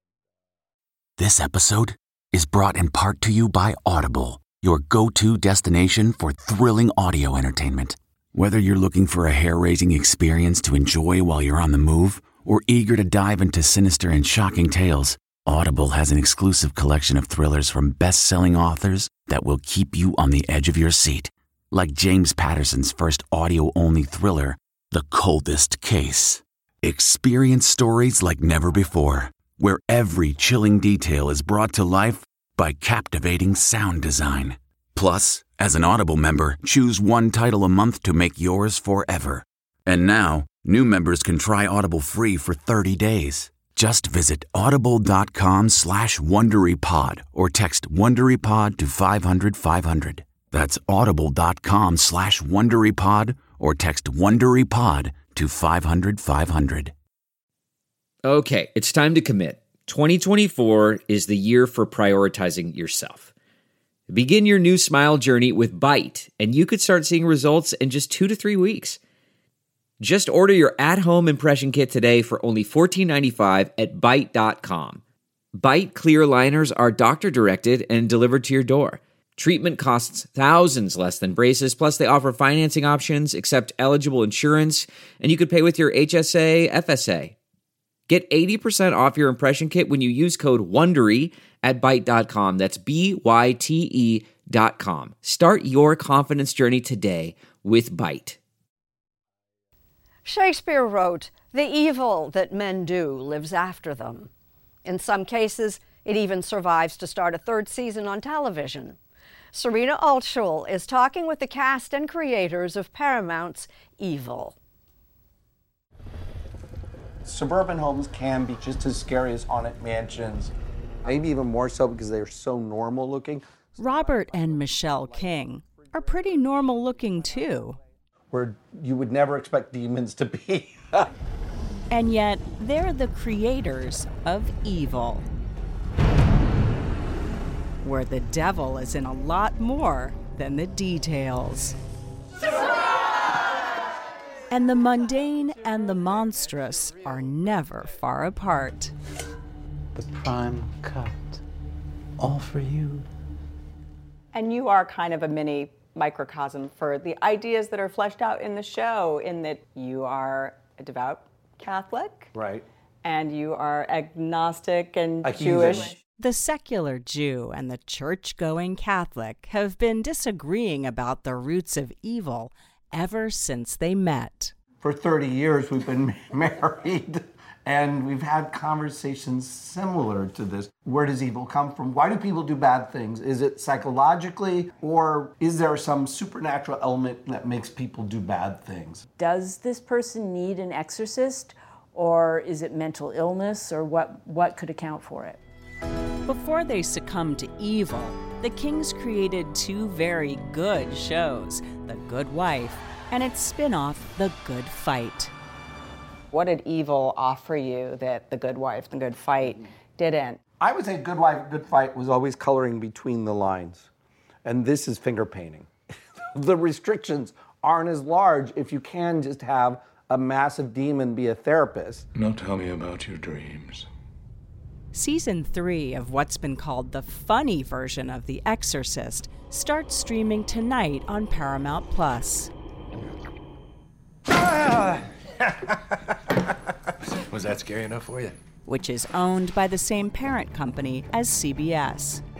This episode is brought in part to you by Audible, your go to destination for thrilling audio entertainment. Whether you're looking for a hair raising experience to enjoy while you're on the move or eager to dive into sinister and shocking tales, Audible has an exclusive collection of thrillers from best selling authors that will keep you on the edge of your seat. Like James Patterson's first audio only thriller, The Coldest Case. Experience stories like never before, where every chilling detail is brought to life by captivating sound design. Plus, as an Audible member, choose one title a month to make yours forever. And now, new members can try Audible free for 30 days. Just visit audible.com slash WonderyPod or text WonderyPod to 500 500. That's audible.com slash WonderyPod or text WonderyPod to 500 500. Okay, it's time to commit. 2024 is the year for prioritizing yourself. Begin your new smile journey with Byte, and you could start seeing results in just two to three weeks. Just order your at home impression kit today for only $14.95 at Byte.com. Byte clear liners are doctor directed and delivered to your door. Treatment costs thousands less than braces, plus, they offer financing options, accept eligible insurance, and you could pay with your HSA, FSA. Get 80% off your impression kit when you use code WONDERY at Byte.com. That's B-Y-T-E dot com. Start your confidence journey today with Byte. Shakespeare wrote, The evil that men do lives after them. In some cases, it even survives to start a third season on television. Serena Altschul is talking with the cast and creators of Paramount's Evil. Suburban homes can be just as scary as haunted mansions. Maybe even more so because they are so normal looking. Robert and Michelle King are pretty normal looking too. Where you would never expect demons to be. and yet, they're the creators of evil. Where the devil is in a lot more than the details. And the mundane and the monstrous are never far apart. The prime cut. All for you. And you are kind of a mini microcosm for the ideas that are fleshed out in the show, in that you are a devout Catholic. Right. And you are agnostic and A Jewish. heathen. The secular Jew and the church going Catholic have been disagreeing about the roots of evil ever since they met. For 30 years, we've been married and we've had conversations similar to this. Where does evil come from? Why do people do bad things? Is it psychologically, or is there some supernatural element that makes people do bad things? Does this person need an exorcist, or is it mental illness, or what, what could account for it? Before they succumbed to evil, the Kings created two very good shows The Good Wife and its spin off, The Good Fight. What did evil offer you that the good wife, and the good fight didn't? I would say Good Wife, Good Fight was always coloring between the lines. And this is finger painting. the restrictions aren't as large if you can just have a massive demon be a therapist. Now tell me about your dreams. Season 3 of what's been called the funny version of The Exorcist starts streaming tonight on Paramount Plus. Was that scary enough for you? which is owned by the same parent company as CBS.